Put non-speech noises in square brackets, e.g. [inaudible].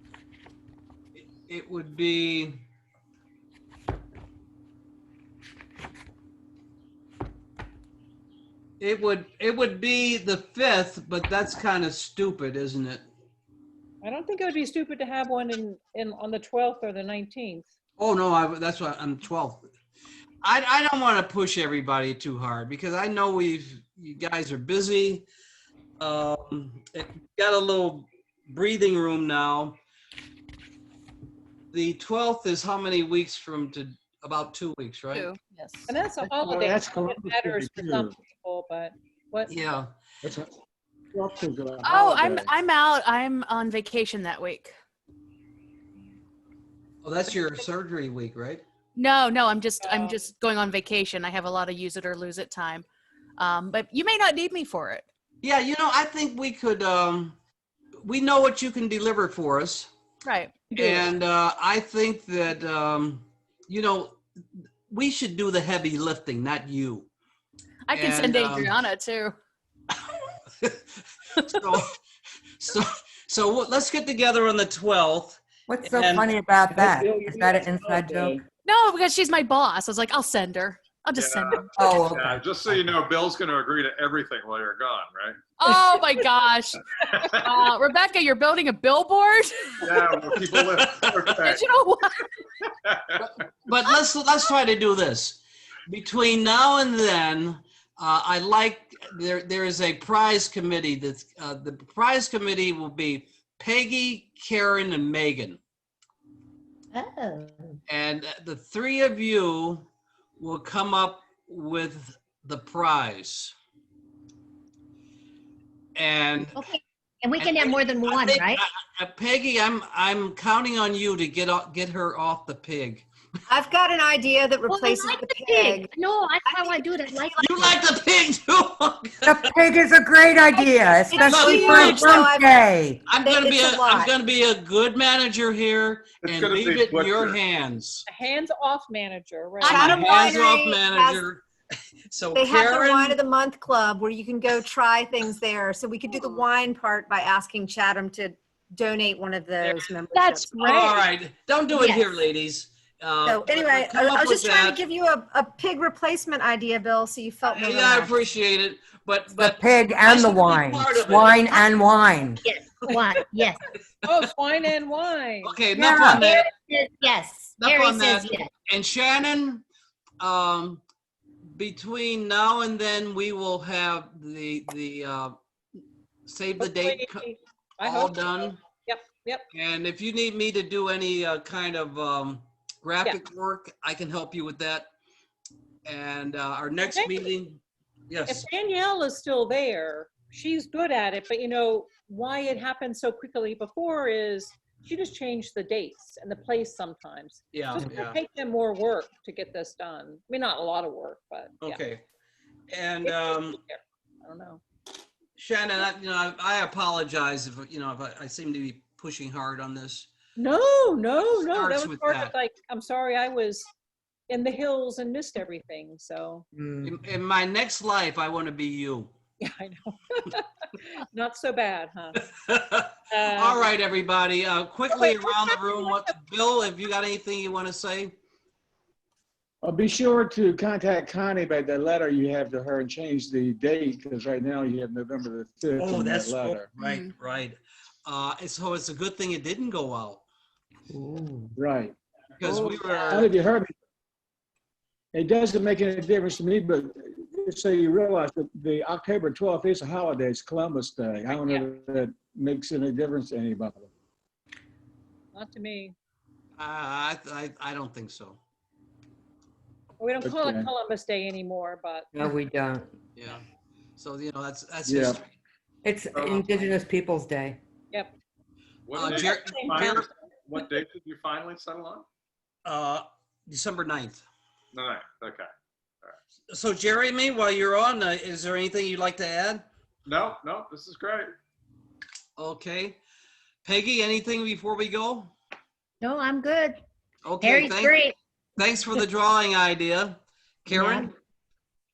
It would be. It would, it would be the fifth, but that's kind of stupid, isn't it? I don't think it would be stupid to have one in, in, on the 12th or the 19th. Oh, no, I, that's why I'm 12. I, I don't want to push everybody too hard because I know we've, you guys are busy. Um, it- got a little breathing room now. The 12th is how many weeks from to, about two weeks, right? Two, yes. And that's a Well, holiday. that's It Columbus Day, matters for some too. people, but what, Yeah. That's a- Twelfth is a Oh, I'm holiday. I'm out. I'm on vacation that week. Well, Oh, that's your surgery week, right? No, no, I'm just Oh. I'm just going on vacation. I have a lot of use it or lose it time. Um, but you may not need me for it. Yeah, you know, I think we could, um, we know what you can deliver for us. Right. Do it. And, uh, I think that, um, you know, we should do the heavy lifting, not you. [laughs] I can and, send um, Adriana too. so, [laughs] so, so what- let's get together on the 12th. what's so And- funny about that? Bill, you Is that need an to inside holiday. joke? No, because she's my boss. I was like, I'll send her. I'll just send her. Oh, okay. Yeah, just so you know, Bill's going to agree to everything while you're gone, right? [laughs] Oh [laughs] my gosh. Uh, Rebecca, you're building a billboard? [laughs] Yeah, we'll keep a list. [laughs] Okay. Digital one? But let's, let's try to do this. Between now and then, uh, I like, there, there is a prize committee that's, uh, the prize committee will be Peggy, Karen, and Megan. Oh, And the three of you will come up with the prize. And okay. And we can have more than I one, think- right? uh, Peggy, I'm, I'm counting on you to get, off- get her off the pig. I've got an idea that Well, I replaces like the pig. No, I how I do it. I like. You like the pig too? [laughs] The pig is a great idea, especially for a huge, so I've- birthday. I'm gonna be, a It's a lot. am gonna be a good manager here It's and gonna leave be it in your butcher. hands. a hands-off manager, right? I I'm had a a hands-off winery, manager. [laughs] So They have their wine of Karen, the month club where you can go try things there. So we could do the Oh. wine part by asking Chatham to donate one of those memberships. That's all Oh, great. right, don't do it Yes. here, ladies. Uh, So but- but anyway, I come up I was with just trying that. to give you a, a pig replacement idea, Bill, so you felt more Yeah, I relaxed. appreciate it, but, The but pig I and the should be wine. part of it. Wine and wine. Yes, one. Yes, Oh, wine and wine. Okay, enough Yeah. on that. yes, yes. Up Harry on says that. yes. And Shannon, um, between now and then, we will have the, the, uh, save the date co- Hopefully- I all hope so. done. Yep, yep. And if you need me to do any, uh, kind of, um, graphic work, I can help you with that. And, uh, our next Thank you. meeting, If yes, Danielle is still there, she's good at it, but you know, why it happened so quickly before is she just changed the dates and the place sometimes. yeah, Just gonna yeah, take them more work to get this done. I mean, not a lot of work, but yeah. okay. And, It's just um, there. I don't know. Shannon, I, you know, I- I apologize if, you know, if I, I seem to be pushing hard on this. No, no, no. starts That was with part of that. like, I'm sorry, I was in the hills and missed everything. So, [laughs] Mm. In, in my next life, I want to be you. [laughs] yeah, I know. [laughs] Not so bad, huh? Uh, [laughs] All right, everybody, uh, quickly wait, what's around the happening room, with what, Bill, have you got anything you want to say? Uh, be sure to contact Connie by the letter you have to her and change the date because right now you have November the 5th. in that letter. Right, right. Uh, and so it's a good thing it didn't go out Right. because we I don't know were, uh, if you heard me. It doesn't make any difference to me, but so you realize that the October 12th is a holiday. It's Columbus Day. I don't know if that makes any difference to anybody. Not to me. I, I, I don't think so. We don't call it Okay. Columbus Day anymore, but No, we don't. Yeah. So, you know, that's, that's, Yeah. history. It's Oh, Indigenous Peoples' Day. What uh, date- [laughs] Jer- finally- Jer- What date did you finally settle on? uh, December 9th. No, no, okay. So Jeremy, while you're on, uh, is there anything you'd like to add? No, no, this is great. Okay. Peggy, anything before we go? No, I'm good. Okay, Harry's thank, great. thanks for the drawing idea. Karen?